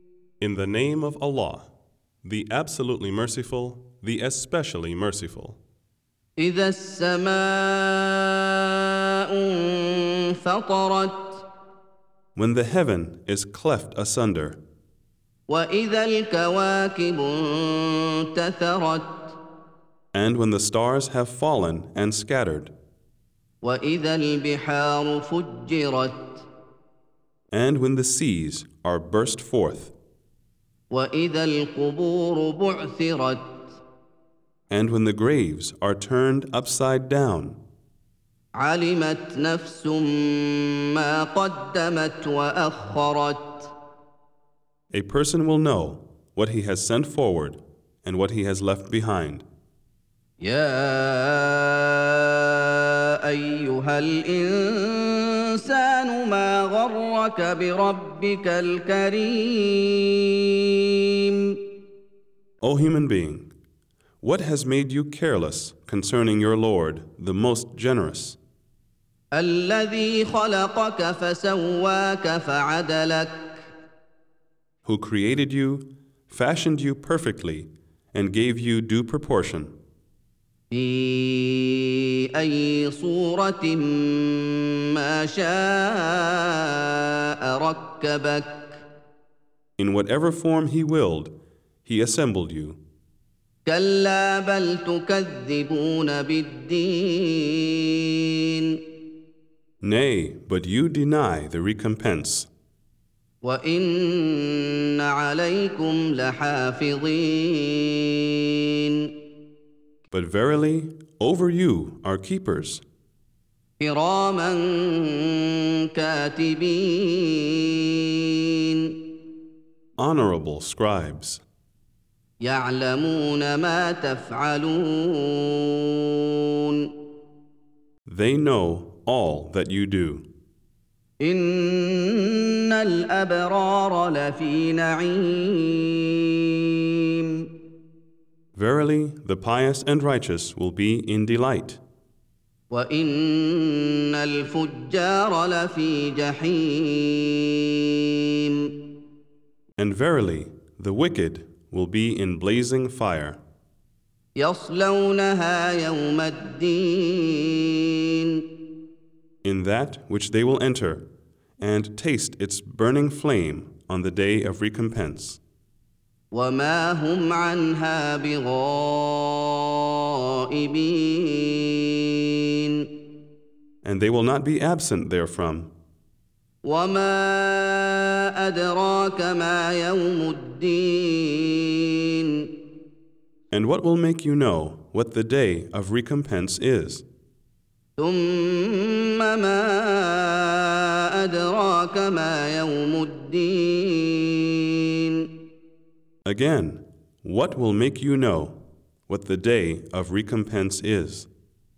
In the name of Allah, the absolutely merciful, the especially merciful. إذا السماء انفطرت When the heaven is cleft asunder, وإذا الكواكب انتثرت and when the stars have fallen and scattered, وإذا البحار فجرت and when the seas are burst forth, وإذا القبور بعثرت and when the graves are turned upside down, علمت نفس ما قدمت وأخرت a person will know what he has sent forward and what he has left behind. يا أيها الإنسان ما غرك بربك الكريم O human being, what has made you careless concerning your Lord, the most generous? الذي خلقك فسواك فعدلك who created you, fashioned you perfectly, and gave you due proportion, في أي صورة ما شاء ركبك in whatever form He willed, He assembled you. كلا بل تكذبون بالدين Nay, but you deny the recompense, وان عليكم لحافظين but verily, over you are keepers, كراما كاتبين honorable scribes, يعلمون ما تفعلون they know all that you do. ان الابرار لفي نعيم Verily, the pious and righteous will be in delight, وإن الفجار لفي جحيم and verily, the wicked will be in blazing fire. يصلونها يوم الدين in that which they will enter, and taste its burning flame on the day of recompense. وما هم عنها بغائبين And they will not be absent therefrom. وما أدراك ما يوم الدين And what will make you know what the day of recompense is? ثم ما أدراك ما يوم الدين Again, what will make you know what the day of recompense is?